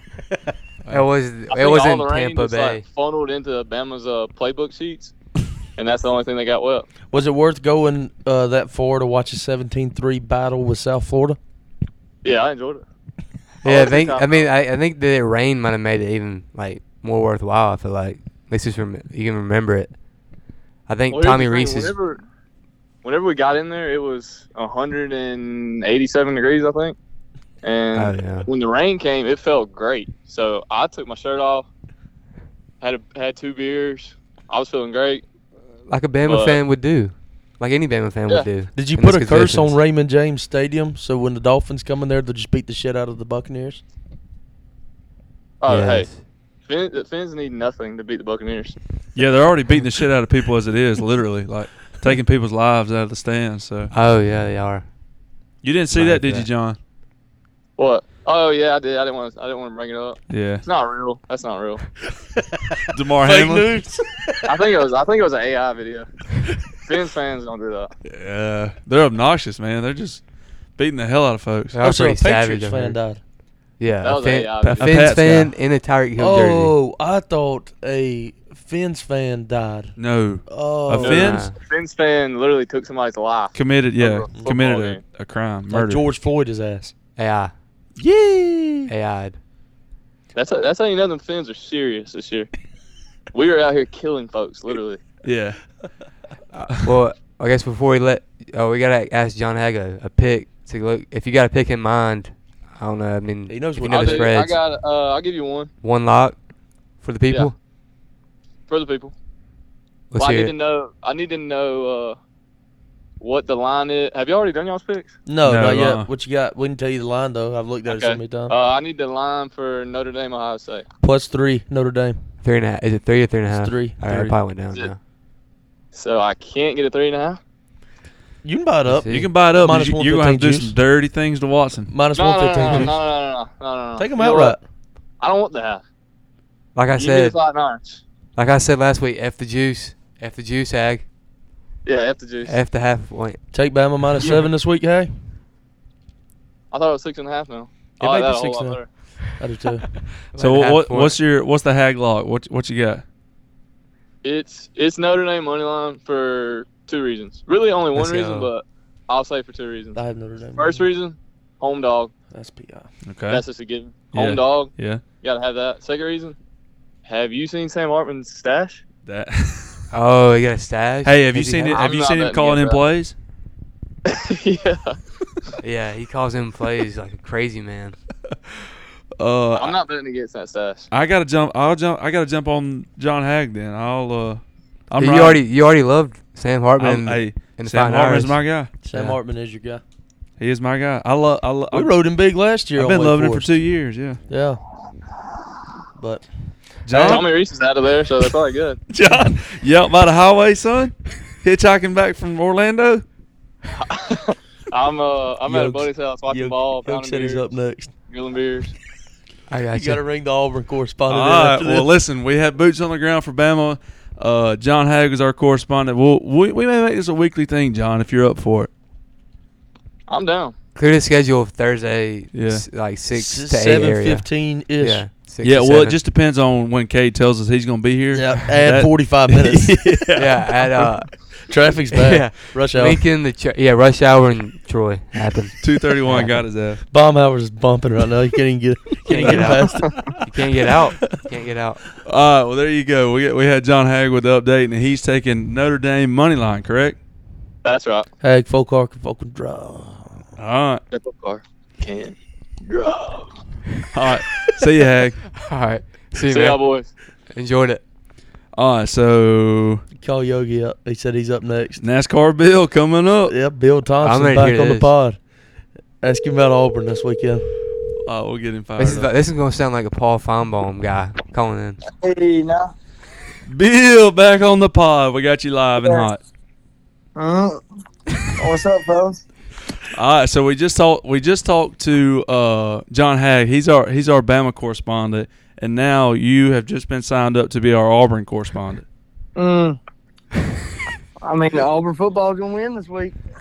it was I it think was all in the rain Tampa was, Bay. Like, funneled into Bama's uh, playbook sheets, and that's the only thing they got wet. Was it worth going uh, that far to watch a 17-3 battle with South Florida? Yeah, I enjoyed it. Oh, yeah, I like the think top I mean I, I think that rain might have made it even like more worthwhile. I feel like this is from you can remember it. I think Well, here's Tommy the thing, Reese is Whenever, whenever we got in there, it was 187 degrees, I think. And Oh, yeah. when the rain came, it felt great. So I took my shirt off, had a, had two beers. I was feeling great. like a Bama but- fan would do, like any Bama fan Yeah. would do. Did you in put a these curse on conditions. Raymond James Stadium so when the Dolphins come in there, they'll just beat the shit out of the Buccaneers? Oh, hey, Yes. Fin- the Finns need nothing to beat the Buccaneers. Yeah, they're already beating the shit out of people as it is, literally, like taking people's lives out of the stands. So Oh yeah, they are. you didn't see Right, that, did yeah. you, John? What? Oh yeah, I did. I didn't want. I didn't want to bring it up. Yeah, It's not real. That's not real. Damar Fake Hamlin. news. I think it was. I think it was an AI video. Finns fans don't do that. Yeah, they're obnoxious, man. They're just beating the hell out of folks. They are also, a pretty savage. Patriots I fan heard. died. That Yeah, a was an fan, AI. Pa- video. a Finns Pats fan in a Tyreek Hill jersey. Oh, I thought a Finns fan died. No, Oh, A Finns? Nah. Finns fan literally took somebody's life. committed. Yeah, Over a football committed game. a, a crime, Like murder. George Floyd his ass. AI, Yee. AI. 'd. That's how, that's how you know them Finns are serious this year. we were out here killing folks, literally. Yeah. Well, I guess before we let, oh, we gotta ask John Hag a, a pick to look. If you got a pick in mind, I don't know. I mean, He knows if you what- know I'll, the do, I spreads. got. Uh, I'll give you one One lock for the people. for the people. Let's Well, I hear need it. to know. I need to know uh, what the line is. Have you already done y'all's picks? No, No, not yet. uh-uh. What you got? We can tell you the line though. I've looked at it so many times. Uh, I need the line for Notre Dame, Ohio State. Plus three, Notre Dame. Three and a half. Is it three or three and a It's half? three. All right, Three. I probably went down. Is it- now. So I can't get a three and a half. You can buy it up. See. You can buy it up. Minus but You, you're 115 gonna have to do juice. some dirty things to Watson. Minus No, one no, no, no, no, no, fifteen. no, no, no, no. Take him You know out right. what? I don't want the half. Like I You said, said, like orange. like I said last week, f the juice, f the juice, Hag, Yeah, F the juice. f the half point. Take Bama minus seven this week, hey? I thought it was six and a half now. It I may like be that a whole six lot now. better. I do too. So Like half what? point. What's your? What's the hag lock? What? What you got? It's it's Notre Dame money line for two reasons. Really, only one Let's go. reason, but I'll say for two reasons. I have Notre Dame. First reason, home dog. That's PI. Okay. That's just a given. Yeah. Home dog. yeah. You gotta have that. Second reason, have you seen Sam Hartman's stash? That. Oh, you got a stash. hey, have you Does he seen it? I'm Have you not seen him letting calling you in do that. plays? yeah. Yeah, he calls him plays like a crazy man. Uh, I'm not betting against that stash. I gotta jump. I'll jump. I gotta jump on John Hag then. I'll. Uh, I'm you riding- already you already loved Sam Hartman. I'm, and- hey, and the Sam Fine Hartman's Irons. my guy. Sam Yeah. Hartman is your guy. He is my guy. I love. I love. We rode him big last year. I've on been Wake loving him for Forest. two years. Yeah. Yeah. But John. Tommy Reese is out of there, so they're probably good. John. You out by the highway, son? Hitchhiking back from Orlando. I'm uh I'm at a Yokes- buddy's house watching Yoke- ball, Yoke pounding said he's beers, up next. grilling beers. I You got you. got to ring the Auburn correspondent. in All right. after this. Well, listen, we have boots on the ground for Bama. Uh, John Hag is our correspondent. We'll, we we may make this a weekly thing, John, if you're up for it. I'm down. Clear the schedule of Thursday, Yeah. s- like six S- to eight area. 7:15 ish. Yeah, six yeah, to well, it seven. just depends on when Cade tells us he's going to be here. Yeah, add That- 45 minutes. yeah at uh Traffic's bad. Yeah. Rush hour. Lincoln the ch- yeah rush hour in Troy happened. Two thirty one got his ass. Bomb hours is bumping right now. You can't even get, can't even Can't get get out. past it. You can't get out. You can't get out. All right, well there you go. We we had John Hag with the update, and he's taking Notre Dame money line, correct? That's right. Hag, folk arc, folk and draw. All right, Step up car. Can. Grow. all right. See you, Hag. All right. See you, See man. y'all boys. Enjoyed it. All right, so Call Yogi up. He said he's up next. NASCAR Bill coming up. Yeah, Bill Thompson ready to back hear on the this. pod. Ask him about Auburn this weekend. Oh, we'll get him fired. This is up. this is gonna sound like a Paul Feinbaum guy calling in. Hey, now. Bill back on the pod. We got you live and hot. Mm. What's up, fellas? All right, so we just talked. We just talked to uh, John Hag. He's our he's our Bama correspondent, and now you have just been signed up to be our Auburn correspondent. Mm. I mean, Auburn football's gonna win this week.